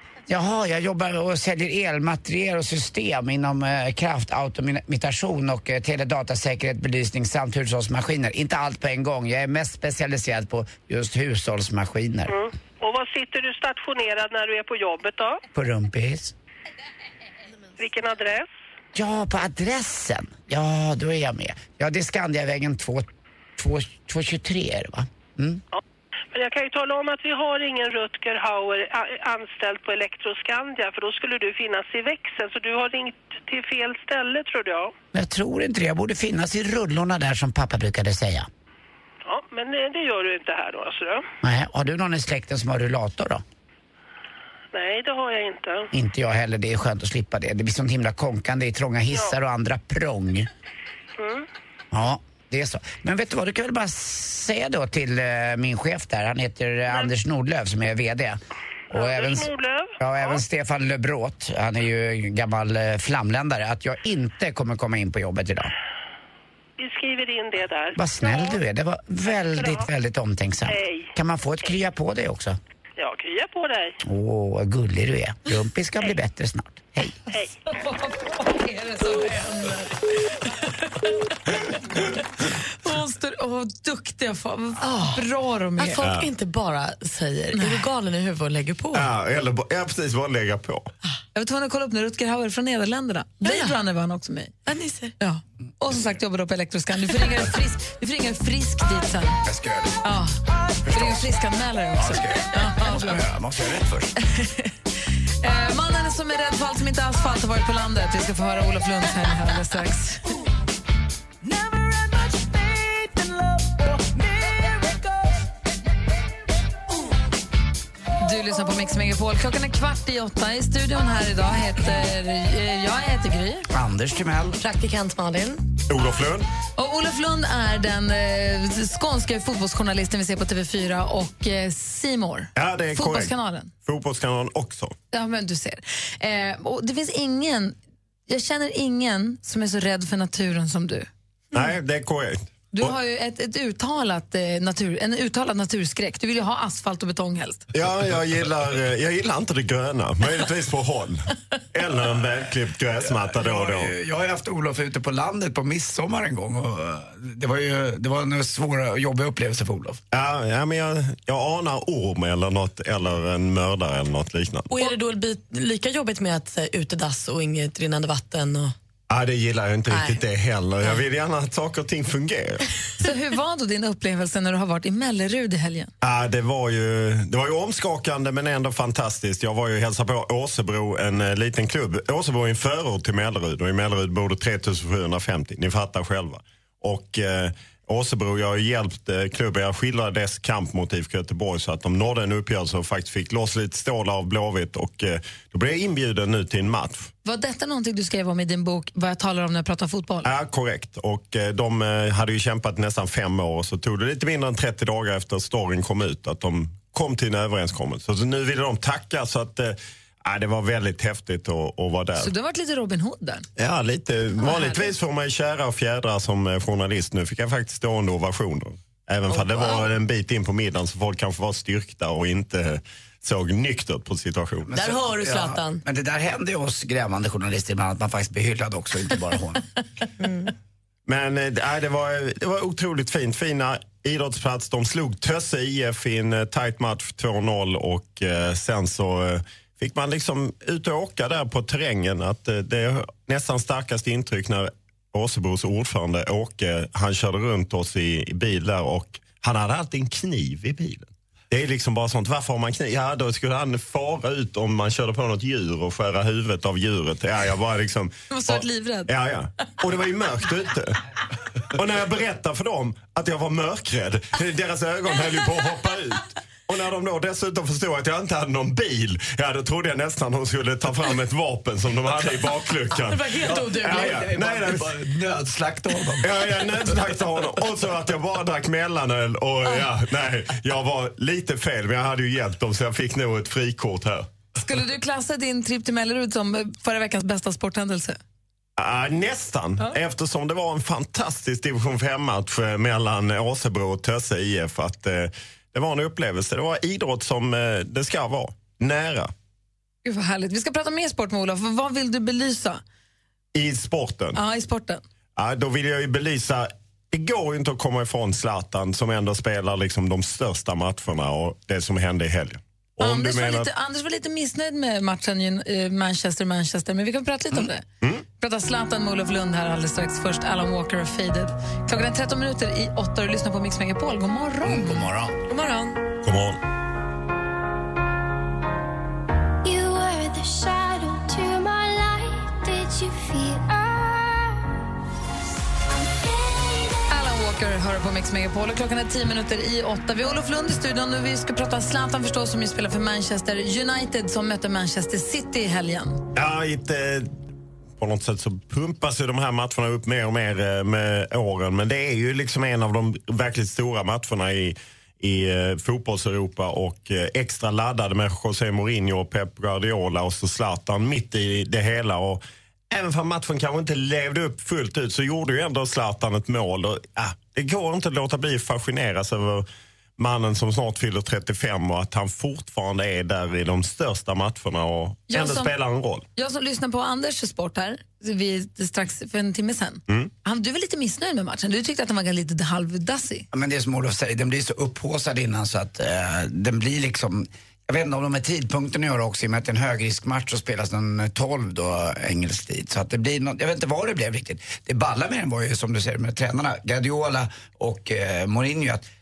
Jaha, jag jobbar och säljer elmateriel och system inom eh, kraftautomatation och eh, teledatasäkerhet, belysning samt hushållsmaskiner. Inte allt på en gång. Jag är mest specialiserad på just hushållsmaskiner. Mm. Och var sitter du stationerad när du är på jobbet då? På rumpis. Vilken adress? Ja, på adressen. Ja, då är jag med. Ja, det är Skandiavägen 2- 2 223 är det va? Mm. Men jag kan ju tala om att vi har ingen Rutger Hauer a- anställd på Electroscandia för då skulle du finnas i växeln. Så du har ringt till fel ställe tror jag. Men jag tror inte det. Jag borde finnas i rullorna där som pappa brukade säga. Ja, men eh, det, det gör du inte här då alltså. då. Nej, har du någon i släkten som har rullator då? Nej, det har jag inte. Inte jag heller. Det är skönt att slippa det. Det blir sånt himla konkande i trånga hissar och andra prång. Mm. Ja, det är så. Men vet du vad, du kan väl bara säga då till eh, min chef där. Han heter eh, Anders Nordlöf som är VD. Och Mm. Anders Nordlöf? Ja, och även Stefan Löbrot, han är ju gammal eh, flamländare, att jag inte kommer komma in på jobbet idag. Vi skriver in det där. Vad snäll du är, det var väldigt, Bra. väldigt omtänksamt. Hej. Kan man få ett krya på dig också? Ja, krya på dig. Åh, vad gullig du är. Rumpis ska bli bättre snart. Hej. Hej. Vad är det som händer? Hon står... Åh, vad duktiga fan. Vad bra de är. Att folk Ja. inte bara säger är du galen i huvudet och lägger på. Ja, eller, ba- ja, precis. Bara lägga på. Jag var tvungen att kolla upp nu, Rutger Hauer från Nederländerna. Blade Runner var han också med i. Ja, ni ser. Ja. Och som sagt jobbar då på Electroscan. Du får ringa en frisk, du får ringa en frisk Ah. dit sen. Jag ska göra det. Ja. Du får ringa en friskanmälare också. Jag måste göra rätt först. Eh, mannen som är rädd för allt som inte är asfalt har varit på landet. Vi ska få höra Olof Lunds här här alldeles strax. Du lyssnar på Mix Megapol. Klockan är kvart i åtta. I studion här idag heter... eh, Jag heter Gry. Anders Timell. Praktikant Malin. Olof Lund. Och Olof Lund är den eh, skånska fotbollsjournalisten vi ser på TV4 och eh, C More. Ja, det är Fotbollskanalen. korrekt. Fotbollskanalen också. Ja, men du ser. Eh, och det finns ingen, jag känner ingen som är så rädd för naturen som du. Mm. Nej, det är korrekt. Du har ju ett, ett uttalat, eh, natur, en uttalad naturskräck. Du vill ju ha asfalt och betong helst. Ja, jag gillar, eh, jag gillar inte det gröna. Möjligtvis på håll. Eller en välklippt gräsmatta då och då. Jag har ju haft Olof ute på landet på midsommar en gång och eh, det var ju det var en svår och jobbig upplevelse för Olof. Ja, ja, men jag, jag anar orm eller något, eller en mördare eller något liknande. Och är det då bi- lika jobbigt med att säga utedass och inget rinnande vatten? Och... Ja, det gillar jag inte Nej. riktigt det heller. Jag vill gärna att saker och ting fungerar. Så hur var då din upplevelse när du har varit i Mellerud i helgen? Ja, det, var ju, det var ju omskakande men ändå fantastiskt. Jag var ju och hälsade på Åsebro, en eh, liten klubb. Åsebro är en förort till Mellerud och i Mellerud bor det 3750. Ni fattar själva. Och eh, Åsebro, jag har hjälpt eh, klubben, jag skildrar dess kamp mot IFK Göteborg så att de nådde en uppgörelse och faktiskt fick loss lite stålar av Blåvitt och eh, då blev jag inbjuden nu till en match. Var detta någonting du skrev om i din bok Vad jag talar om när jag pratar fotboll? Ja, korrekt. Och eh, de eh, hade ju kämpat nästan fem år och så tog det lite mindre än 30 dagar efter att storyn kom ut att de kom till en överenskommelse. Så nu ville de tacka så att eh, ja, det var väldigt häftigt att, att vara där. Så du har varit lite Robin Hood där. Ja, lite. Vanligtvis får man ju kära och fjädrar som eh, journalist. Nu fick jag faktiskt stående ovationer. Även om det var en bit in på middagen så folk kanske var styrkta och inte eh, såg nyktert på situationen. Men så- ja, men det där händer ju oss grävande journalister ibland, att man faktiskt blir hyllad också, inte bara hon. Men eh, nej, det, var, det var otroligt fint. Fina idrottsplats. De slog Tösse IF i en eh, tight match, 2-0. Och eh, sen så eh, fick man liksom ut och åka där på terrängen. Att, eh, det är nästan starkaste intryck när Åsebros ordförande Åke, han körde runt oss i, i bil där och han hade alltid en kniv i bilen. Det är liksom bara sånt. Varför har man kniv? Ja, då skulle han fara ut om man körde på något djur och skära huvudet av djuret. Ja, jag bara liksom... Du måste ha varit livrädd. Ja, ja. Och det var ju mörkt ute. Och när jag berättade för dem att jag var mörkrädd, deras ögon höll ju på att hoppa ut. Och när de då dessutom förstod att jag inte hade någon bil, ja då trodde jag nästan de skulle ta fram ett vapen som de hade i bakluckan. Det var helt odugligt. Ja, ja. Nej, nej. Nödslakta honom. Ja, jag nödslaktade honom. Och så att jag bara drack mellanöl och ja, nej, jag var lite fel men jag hade ju hjälpt dem så jag fick nog ett frikort här. Skulle du klassa din trip till Mellerud som eh, förra veckans bästa sporthändelse? Ja, Ah, nästan, eftersom det var en fantastisk division 5-match eh, mellan Åsebro och Tösse IF. Att, eh, det var en upplevelse. Det var idrott som eh, det ska vara. Nära. Gud vad härligt. Vi ska prata mer sport med Olof. Vad vill du belysa? I sporten. Ja, i sporten. Ja, då vill jag ju belysa det går ju inte att komma ifrån Zlatan som ändå spelar liksom de största matcherna och det som hände i helgen. Om du Anders, menar- var lite, Anders var lite missnöjd med matchen Manchester-Manchester, men vi kan prata lite om Mm. det. Vi pratar Zlatan med Olof Lund här alldeles strax. Först Alan Walker och Faded. Klockan är 13 minuter i 8 och du lyssnar på Mix Megapol. God morgon! Mm, God morgon! God morgon! Come on. You were the shadow to my light. Did you feel us? Alan Walker hör på Mix Megapol och klockan är 10 minuter i 8. Vi har Olof Lund i studion och vi ska prata Zlatan förstås som ju spelar för Manchester United som mötte Manchester City i helgen. Ja, inte, på något sätt så pumpas ju de här matcherna upp mer och mer eh, med åren. Men det är ju liksom en av de verkligt stora matcherna i, i eh, fotbolls-Europa och eh, extra laddade med José Mourinho och Pep Guardiola och så Zlatan mitt i det hela. Och även om matchen kanske inte levde upp fullt ut så gjorde ju ändå Zlatan ett mål. Och, ah, det går inte att låta bli att fascineras över mannen som snart fyller 35 och att han fortfarande är där i de största matcherna och Jag ändå som- spelar en roll. Jag som lyssnar på Anders sport här, vi, strax för en timme sen. Mm. Han, du var lite missnöjd med matchen. Du tyckte att den var lite halvdassig. Ja, Men det är som Olof säger, den blir så upphaussad innan så att eh, den blir liksom jag vet inte om de med tidpunkten att göra också, i och med att det är en högriskmatch och spelas den 12 då, engelsk tid. Så att det blir något, jag vet inte vad det blev riktigt. Det balla med den var ju som du säger med tränarna, Guardiola och eh, Mourinho, att